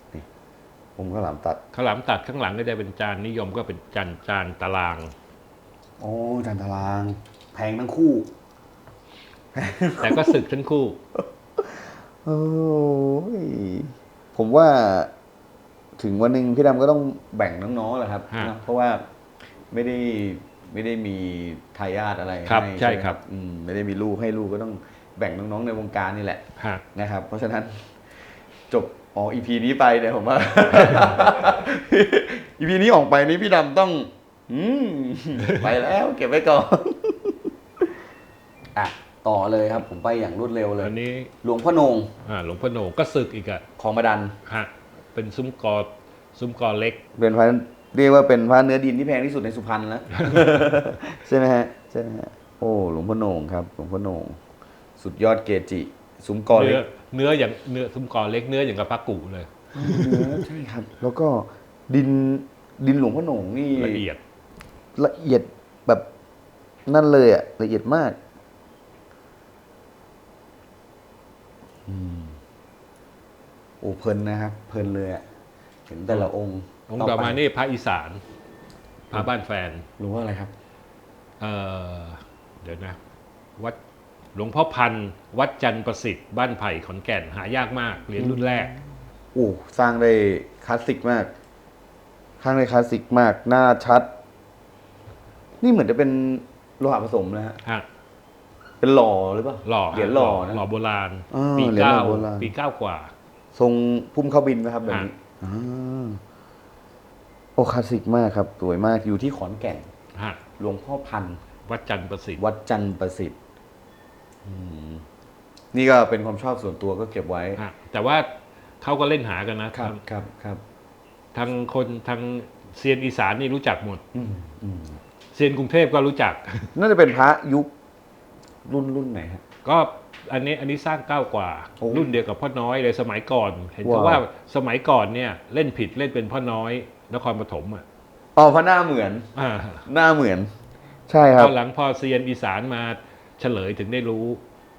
พรมข้าวหลามตัดข้าวหลามตัดข้างหลังก็จะเป็นจานนิยมก็เป็นจานจานตาราง โอ้จานตาราง แพงทั้งคู่ แต่ก็ศึกทั้งคู่โอ้ยผมว่าถึงวันหนึ่งพี่ดำก็ต้องแบ่งน้องๆแหละครับฮะนะเพราะว่าไม่ได้ไม่ได้มีทายาทอะไรครับห้ใช่ไหมครับอืมไม่ได้มีลูกให้ลูกก็ต้อง แบ่งน้องๆในวงการนี่แหละฮะนะครับ เพราะฉะนั้นจบอ๋ออีพีนี้ไปเนี่ยผมว่าอีพีนี้ออกไปนี่พี่ดำต้อง อืม ไปแล้วเก็บไว้ก่อนอะต่อเลยครับ ผมไปอย่างรวดเร็วเลย อันนี้หลวงพ่อโนงอ่าหลวงพ่อโหนงก็ศึกอีกอะของมาดัน ฮะเป็นซุ้มกอซุ้มกอเล็ก เป็นพระเรียกว่าเป็นพระเนื้อดินที่แพงที่สุดในสุพรรณแล้ว ใช่ไหมฮะใช่ไหมฮะโอ้หลวงพ่อโหนงครับ หลวงพ่อโหนง สุดยอดเกจิ ซุ้มกอเล็เนื้อกเนื้ออย่างเนื้อซุ้มกอเล็กเนื้ออย่างกับพระกุเลยเนื้อใช่ครับ แล้วก็ดินดินหลวงพ่อโหนงนี่ละเอียด ละเอียดแบบนั่นเลยอะละเอียดมากอืมโอ้เพลินนะครับเพลินเลยอะเห็นแต่ละองค์องค์ต่อมาไปนี่พระอีสานพระบ้านแฟนรู้ว่าอะไรครับ เอ่อเดี๋ยวนะ วัด หลวงพ่อพันธ์วัดจันทร์ประสิทธิ์บ้านไผ่ขอนแก่นหายากมากเหรียญรุ่นแรกโอ้สร้างได้คลาสสิกมากสร้างได้คลาสสิกมากหน้าชัด นี่เหมือนจะเป็นโลหะผสมนะฮะฮะเป็นหล่อหรือเปล่าหล่อเหรียญหล่อนะ หล่อโบราณ อ่าปีเหรียญหเก้าล่อโบราณ ปีเก้ากว่า ทรงพุ่มเข้าบินไหมครับแบบฮะนี้อ่าโอ้คลาสสิกมากครับ สวยมากอยู่ที่ขอนแก่น ฮะหลวงพ่อพันธ์ วัดจันทร์ประสิทธิ์วัดจันทร์ประสิทธิ์อืม นี่ก็เป็นความชอบส่วนตัวก็เก็บไว้ฮะแต่ว่าเขาก็เล่นหากันนะ ครับครับครับทางคนทางเซียนอีสานนี่รู้จักหมด อืมอืมเซียนกรุงเทพก็รู้จัก น่าจะเป็นพระยุครุ่นรุ่นไหนฮะ ก็อันนี้อันนี้สร้างเก้ากว่า โอ้รุ่นเดียวกับพ่อน้อยเลยสมัยก่อน เห็นเขาว้าว ว่าสมัยก่อนเนี่ยเล่นผิดเล่นเป็นพ่อน้อยนครปฐมอะอ๋อพระหน้าเหมือน อ่าหน้าเหมือน ใช่ครับตอนหลังพอเซียนอีสานมา เฉลยถึงได้รู้